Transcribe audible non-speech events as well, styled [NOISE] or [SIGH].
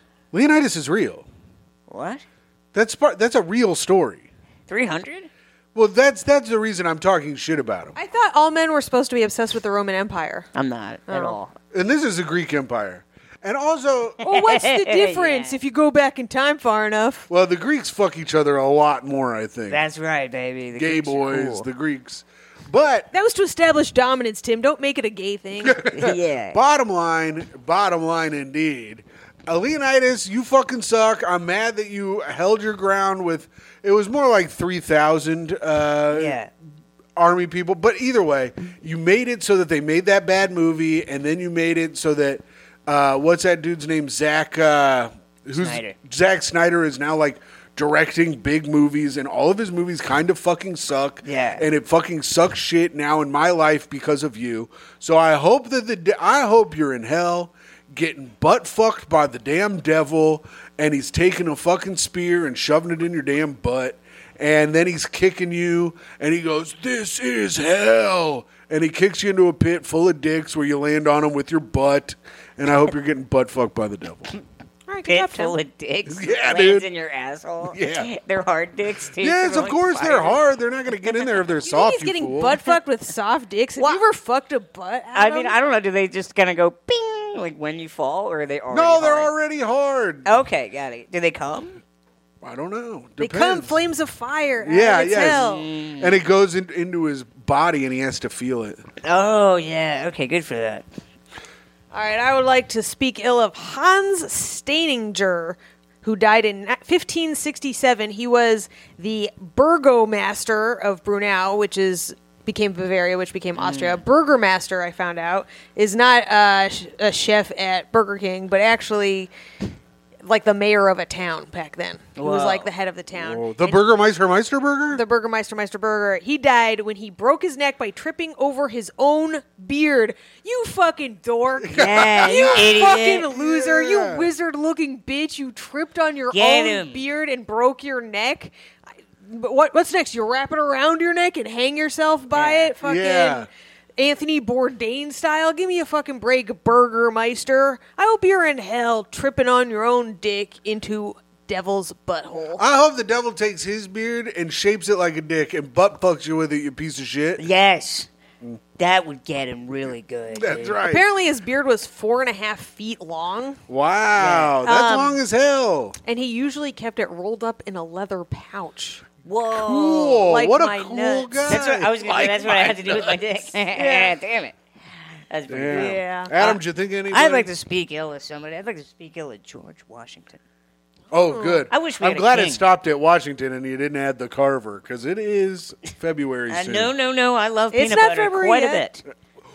Leonidas is real. What? That's Spar- That's a real story. Three hundred? Well, that's that's the reason I'm talking shit about him. I thought all men were supposed to be obsessed with the Roman Empire. I'm not at Oh. all. And this is the Greek Empire, and also, [LAUGHS] Well, [LAUGHS] what's the difference if you go back in time far enough? well, the Greeks fuck each other a lot more. I think That's right, baby. The gay Greeks are boys, cool. the Greeks, but That was to establish dominance, Tim. Don't make it a gay [LAUGHS] thing. [LAUGHS] yeah. Bottom line, bottom line indeed. Uh, Leonidas, you fucking suck. I'm mad that you held your ground with. It was more like 3,000 uh, Yeah. army people. But either way, you made it so that they made that bad movie, and then you made it so that. Uh, what's that dude's name? Zach. Uh, who's, Snyder. Zack Snyder is now like directing big movies, and all of his movies kind of fucking suck Yeah. and it fucking sucks shit now in my life because of you. So I hope that the de- I hope you're in hell, getting butt fucked by the damn devil, and he's taking a fucking spear and shoving it in your damn butt, and then he's kicking you, and he goes, "This is hell," and he kicks you into a pit full of dicks where you land on him with your butt. And I hope you're getting butt fucked by the [LAUGHS] devil. all right, good Pit job, Tim. full of dicks. [LAUGHS] Yeah, lands dude. in your asshole. Yeah. [LAUGHS] They're hard dicks too. Yes, They're of like course they're spiders. hard. They're not going to get in there if they're [LAUGHS] You think soft. he's you getting fool. butt [LAUGHS] fucked with soft dicks? Have Wha- you ever fucked a butt? I Adam? mean, I don't know. Do they just kind of go ping like when you fall, or are they already? No, they're hard? already hard. Okay, got it. Do they come? I don't know. They come Depends. flames of fire. Adam, Yeah, it's yes. hell. And it goes in, into his body, and he has to feel it. Oh yeah. Okay, good for that. All right, I would like to speak ill of Hans Steininger, who died in 1567. He was the burgomaster of Brunau, which is became Bavaria, which became Hmm. Austria. Burgermaster, I found out, is not uh, sh- a chef at Burger King, but actually like the mayor of a town back then. He was Wow. like the head of Oh, the town. Whoa, the And Burgermeister Meister Burger? the Burgermeister Meister Burger. He died when he broke his neck by tripping over his own beard. You fucking dork. [LAUGHS] [LAUGHS] Yeah, You you idiot. fucking loser. Yeah. You wizard looking bitch. You tripped on your Get own him. beard and broke your neck. I- But what, what's next? You wrap it around your neck and hang yourself by Yeah. it? Fucking. Yeah. Anthony Bourdain style, give me a fucking break, Burgermeister. I hope you're in hell tripping on your own dick into devil's butthole. I hope the devil takes his beard and shapes it like a dick and butt fucks you with it, you piece of shit. Yes. That would get him really good. [LAUGHS] Mm. That's dude. right. Apparently, his beard was four and a half feet long, Wow, Um, that's long as hell. and he usually kept it rolled up in a leather pouch. Whoa. Cool. like what my a cool nuts. guy. That's what I was gonna say. Like That's what I my had to do with my dick. [LAUGHS] Damn it. That's pretty Damn. cool. Yeah. Adam, did you think anything? Uh, I'd like to speak ill of somebody. I'd like to speak ill of George Washington. Oh, good. I wish we I'm had a glad it king. stopped at Washington and you didn't add the Carver because it [LAUGHS] is February Uh, soon. no, no, no. I love It's peanut not butter February quite yet. a bit.